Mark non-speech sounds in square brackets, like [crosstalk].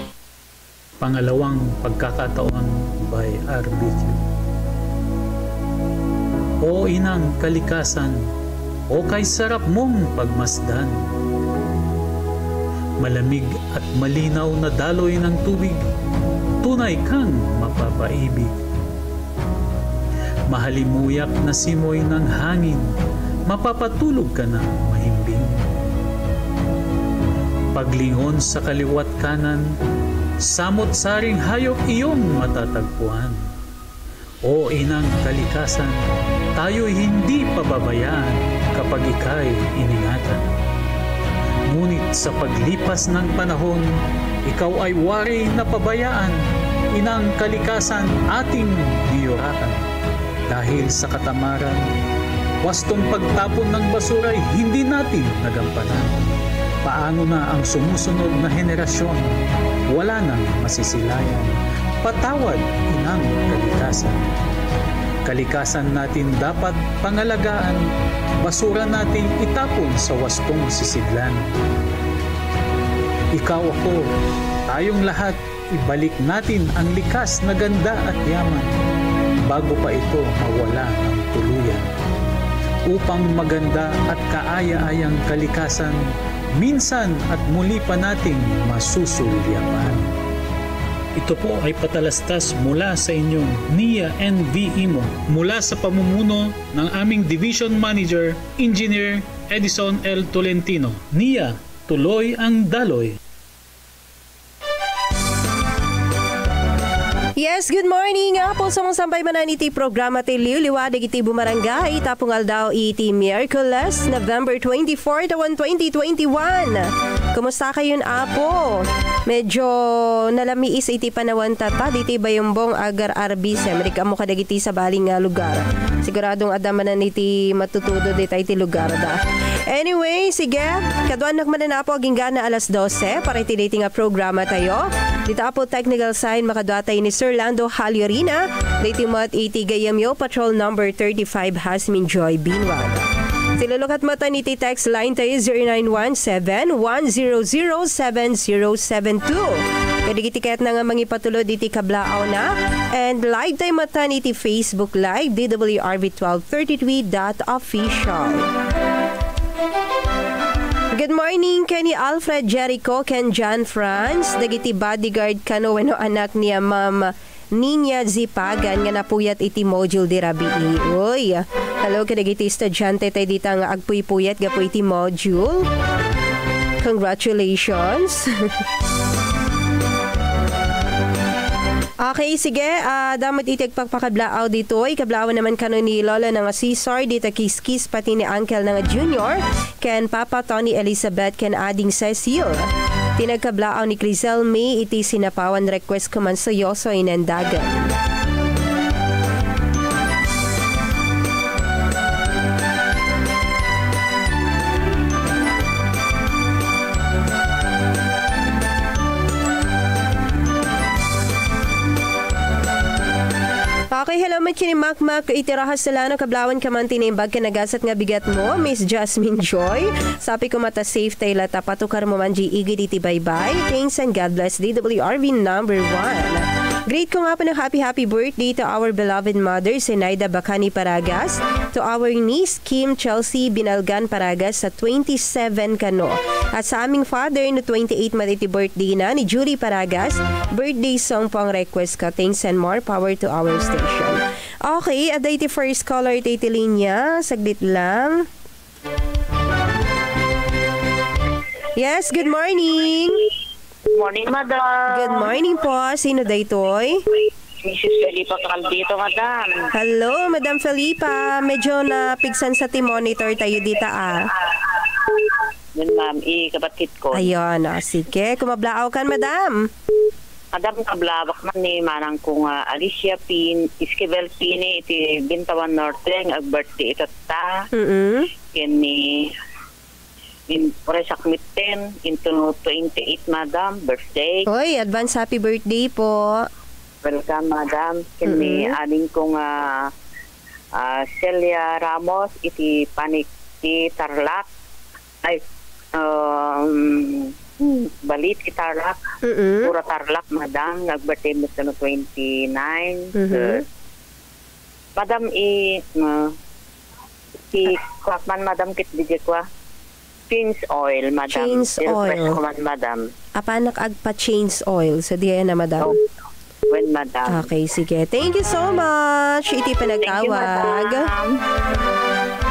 Pangalawang pagkakataon by RBQ. O inang kalikasan, o kay sarap mong pagmasdan. Malamig at malinaw na daloy ng tubig, tunay kang mapapaibig. Mahalimuyak na simoy ng hangin, mapapatulog ka na mahimbing. Paglingon sa kaliwat kanan, samot-saring hayop iyong matatagpuan. O inang kalikasan, tayo'y hindi pababayaan kapag ika'y iningatan. Ngunit sa paglipas ng panahon, ikaw ay wari na pabayaan, inang kalikasan ating diyurakan. Dahil sa katamaran, wastong pagtapon ng basura ay hindi natin nagampanan. Paano na ang sumusunod na henerasyon? Wala nang masisilayan. Patawad inang kalikasan. Kalikasan natin dapat pangalagaan, basura natin itapon sa wastong sisidlan. Ikaw ako, tayong lahat, ibalik natin ang likas na ganda at yaman bago pa ito mawala ng tuluyan. Upang maganda at kaaya-ayang kalikasan, minsan at muli pa nating masusulyapan. Ito po ay patalastas mula sa inyong NIA NV IMO mula sa pamumuno ng aming Division Manager, Engineer Edison L. Tolentino. NIA, tuloy ang daloy. Yes, good morning nga po sa mga sampay manan iti programa ti Liw Liwadag iti Bumarangay tapong aldaw iti Miyerkules, November 24, taon 2021. Kumusta kayon apo? Medyo nalamiis iti panawan tata diti bayumbong agar arbi Amerika mo kadagiti sa baling nga lugar. Siguradong adamanan iti matutudo dita iti lugar da. Anyway, sige, kaduan nakmanan na po aging gana alas 12 para iti nga programa tayo. Dito po technical sign makadwatay ni Sir Lando Haliorina. Dating mat iti gayamyo patrol number 35 Hasmin Joy Binwag. Silulukat mata ni text line tayo 0917-100-7072. Kadigitiket na nga mga patulod iti kablaaw na. And live tayo mata ni Facebook Live DWRB1233.official. Good morning, Kenny Alfred Jericho, Ken John France, dagiti bodyguard kano weno anak niya Ma'am Ninya Zipagan nga napuyat iti module di rabii. Uy, hello kadagiti estudyante tayo dito nga agpuy-puyat gapo iti module. Congratulations. [laughs] Okay, sige. Uh, damat itig pagpakablaaw dito. Ikablawan naman kano ni Lola nga Cesar, dito kiskis pati ni Uncle nga Junior, ken Papa Tony Elizabeth, ken Ading Cecil. Tinagkablaaw ni Crisel May, iti sinapawan request ko man sa yoso inandagan. Okay, hello, Machini Makmak. Itirahas sila no kablawan ka man tinimbag ka nagasat nga bigat mo, Miss Jasmine Joy. Sapi ko mata safe tayo lata patukar mo man igi diti bye-bye. Thanks and God bless DWRV number one. Great ko nga po ng happy happy birthday to our beloved mother, Senaida Bacani Paragas, to our niece, Kim Chelsea Binalgan Paragas sa 27 kano. At sa aming father no 28 matiti birthday na ni Julie Paragas, birthday song po ang request ka. Thanks and more power to our station. Okay, at the first caller, titi linya. Saglit lang. Yes, good morning. Good morning, madam. Good morning po. Sino daytoy? Mrs. Felipa Caldito, madam. Hello, Madam Felipa. Medyo napigsan sa monitor tayo dito ah. Yun, ma'am. Ikabatit ko. Ayun, ah, sige. Kumablaaw kan, Madam. Madam kablawak man ni manang kung uh, Alicia Pin, Esquivel Pini, iti Bintawan Norte, ang birthday ito ta. Mm-mm. Yan ni in Resak Mitten, into 28 madam, birthday. Oy, advance happy birthday po. Welcome madam. Yan ni Mhm. aning kong uh, uh, Celia Ramos, iti Panik, iti Tarlac. Ay, um, balit iti Tarlac. Mm-mm. Pura Tarlac, madam. Nag-birthday mo sa no 29. Mhm. Uh, madam, i... Uh, i kwakman, madam, kit DJ kwa. Change oil, madam. Change oil. fresh kuman, madam. Apanak agpa change oil. So, diyan na, madam. Oh, when, madam. Okay, sige. Thank you so much. Iti Thank you, panagtawag. madam.